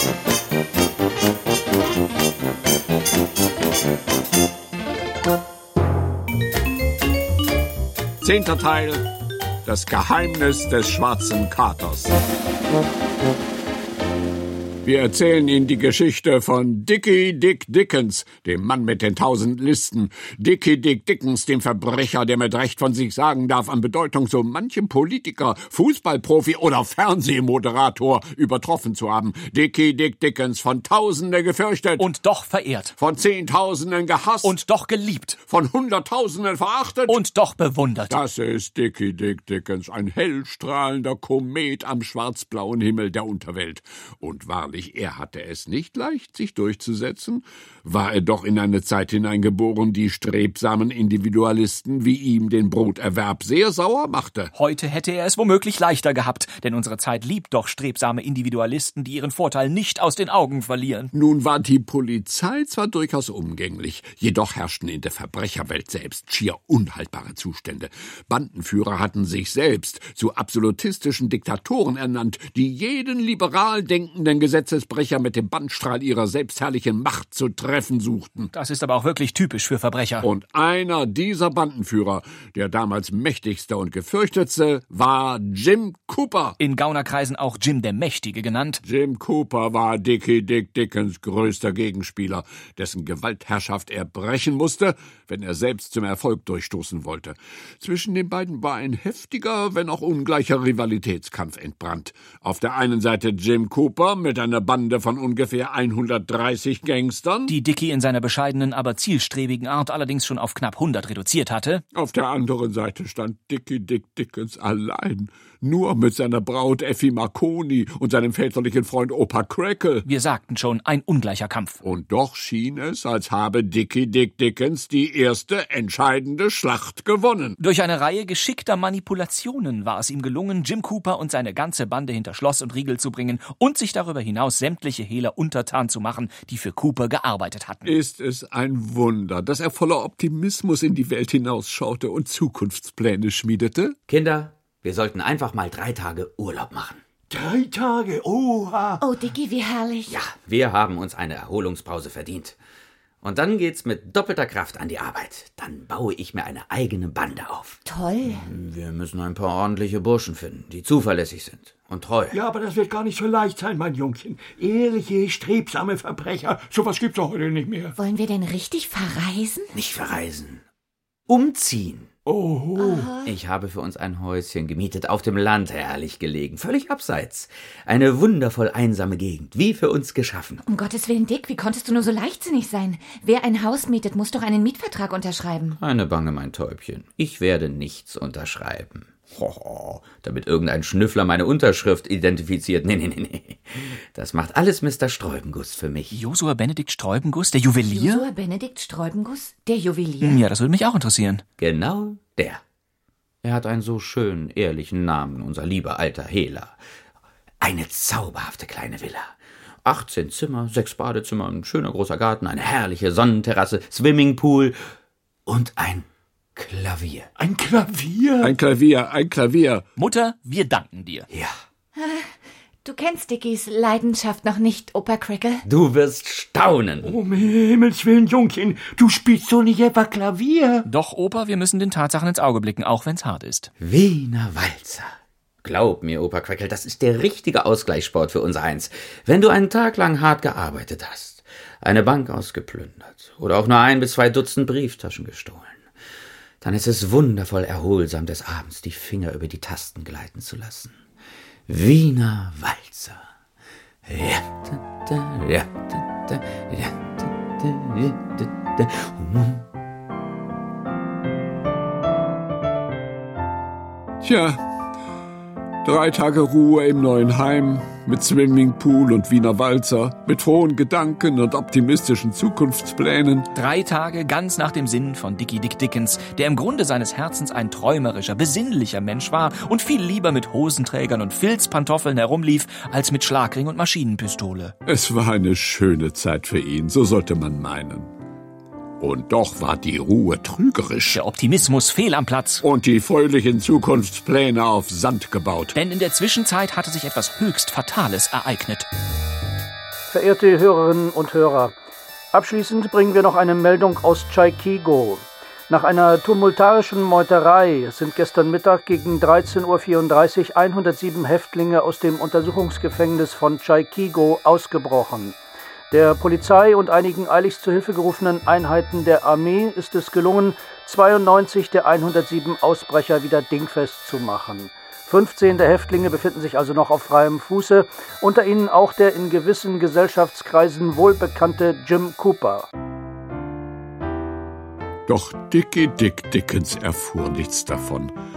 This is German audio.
Zehnter Teil. Das Geheimnis des schwarzen Katers. Wir erzählen Ihnen die Geschichte von Dickie Dick Dickens, dem Mann mit den tausend Listen. Dickie Dick Dickens, dem Verbrecher, der mit Recht von sich sagen darf, an Bedeutung so manchem Politiker, Fußballprofi oder Fernsehmoderator übertroffen zu haben. Dickie Dick Dickens, von Tausenden gefürchtet, Und doch verehrt. von Zehntausenden gehasst, Und doch geliebt. von Hunderttausenden verachtet. Und doch bewundert. Das ist Dickie Dick Dickens, ein hellstrahlender Komet am schwarzblauen Himmel der Unterwelt. Und wahrlich, er hatte es nicht leicht, sich durchzusetzen. War er doch in eine Zeit hineingeboren, die strebsamen Individualisten wie ihm den Broterwerb sehr sauer machte. Heute hätte er es womöglich leichter gehabt, denn unsere Zeit liebt doch strebsame Individualisten, die ihren Vorteil nicht aus den Augen verlieren. Nun war die Polizei zwar durchaus umgänglich, jedoch herrschten in der Verbrecherwelt selbst schier unhaltbare Zustände. Bandenführer hatten sich selbst zu absolutistischen Diktatoren ernannt, die jeden liberal denkenden Gesetzesbrecher mit dem Bandstrahl ihrer selbstherrlichen Macht zu treffen suchten. Das ist aber auch wirklich typisch für Verbrecher. Und einer dieser Bandenführer, der damals mächtigste und gefürchtetste, war Jim Cooper. In Gaunerkreisen auch Jim der Mächtige genannt. Jim Cooper war Dickie Dick Dickens größter Gegenspieler, dessen Gewaltherrschaft er brechen musste, wenn er selbst zum Erfolg durchstoßen wollte. Zwischen den beiden war ein heftiger, wenn auch ungleicher Rivalitätskampf entbrannt. Auf der einen Seite Jim Cooper mit einer Bande von ungefähr 130 Gangstern, Die Dicky in seiner bescheidenen, aber zielstrebigen Art allerdings schon auf knapp 100 reduziert hatte. auf der anderen Seite stand Dickie Dick Dickens allein, nur mit seiner Braut Effie Marconi und seinem väterlichen Freund Opa Crackle. Wir sagten schon, ein ungleicher Kampf. Und doch schien es, als habe Dickie Dick Dickens die erste entscheidende Schlacht gewonnen. Durch eine Reihe geschickter Manipulationen war es ihm gelungen, Jim Cooper und seine ganze Bande hinter Schloss und Riegel zu bringen und sich darüber hinaus sämtliche Hehler untertan zu machen, die für Cooper gearbeitet hatten. Ist es ein Wunder, dass er voller Optimismus in die Welt hinausschaute und Zukunftspläne schmiedete? Kinder, wir sollten einfach mal drei Tage Urlaub machen. Drei Tage, oha. Oh, Dicky, wie herrlich. Ja, wir haben uns eine Erholungspause verdient. Und dann geht's mit doppelter Kraft an die Arbeit. Dann baue ich mir eine eigene Bande auf. Toll. Wir müssen ein paar ordentliche Burschen finden, die zuverlässig sind und treu. Ja, aber das wird gar nicht so leicht sein, mein Jungchen. Ehrliche, strebsame Verbrecher, sowas gibt's doch heute nicht mehr. Wollen wir denn richtig verreisen? Nicht verreisen. Umziehen. Oho. Ich habe für uns ein Häuschen gemietet, auf dem Land herrlich gelegen, völlig abseits. Eine wundervoll einsame Gegend, wie für uns geschaffen. Um Gottes Willen, Dick, wie konntest du nur so leichtsinnig sein? Wer ein Haus mietet, muss doch einen Mietvertrag unterschreiben. Keine Bange, mein Täubchen. Ich werde nichts unterschreiben. Hoho, damit irgendein Schnüffler meine Unterschrift identifiziert. Nee, nee, nee, nee. Das macht alles Mr. Sträubenguss für mich. Josua Benedikt Sträubenguss, der Juwelier? Josua Benedikt Sträubenguss, der Juwelier. Hm, Ja, das würde mich auch interessieren. Genau der. Er hat einen so schönen, ehrlichen Namen, unser lieber alter Hehler. Eine zauberhafte kleine Villa. 18 Zimmer, sechs Badezimmer, ein schöner großer Garten, eine herrliche Sonnenterrasse, Swimmingpool und ein Klavier. Ein Klavier. Ein Klavier, ein Klavier. Mutter, wir danken dir. Ja. Ah, Du kennst Dickys Leidenschaft noch nicht, Opa Crackle. Du wirst staunen. Um Himmels Willen, Jungchen, du spielst doch nicht etwa Klavier. Doch, Opa, wir müssen den Tatsachen ins Auge blicken, auch wenn's hart ist. Wiener Walzer. Glaub mir, Opa Queckel, das ist der richtige Ausgleichssport für uns eins. Wenn du einen Tag lang hart gearbeitet hast, eine Bank ausgeplündert oder auch nur ein bis zwei Dutzend Brieftaschen gestohlen, dann ist es wundervoll erholsam, des Abends die Finger über die Tasten gleiten zu lassen. Wiener Walzer. Ja, da, da, ja, da, da, ja, da, da, ja, da, da. Tja, drei Tage Ruhe im neuen Heim, mit Swimmingpool und Wiener Walzer, mit frohen Gedanken und optimistischen Zukunftsplänen. Drei Tage ganz nach dem Sinn von Dicky Dick Dickens, der im Grunde seines Herzens ein träumerischer, besinnlicher Mensch war und viel lieber mit Hosenträgern und Filzpantoffeln herumlief, als mit Schlagring und Maschinenpistole. Es war eine schöne Zeit für ihn, so sollte man meinen. Und doch war die Ruhe trügerisch Der Optimismus fehl am Platz. und die fröhlichen Zukunftspläne auf Sand gebaut. Denn in der Zwischenzeit hatte sich etwas höchst Fatales ereignet. Verehrte Hörerinnen und Hörer, abschließend bringen wir noch eine Meldung aus Chaikigo. Nach einer tumultarischen Meuterei sind gestern Mittag gegen 13.34 Uhr 107 Häftlinge aus dem Untersuchungsgefängnis von Chaikigo ausgebrochen. Der Polizei und einigen eiligst zu Hilfe gerufenen Einheiten der Armee ist es gelungen, 92 der 107 Ausbrecher wieder dingfest zu machen. 15 der Häftlinge befinden sich also noch auf freiem Fuße, unter ihnen auch der in gewissen Gesellschaftskreisen wohlbekannte Jim Cooper. Doch Dicky Dick Dickens erfuhr nichts davon.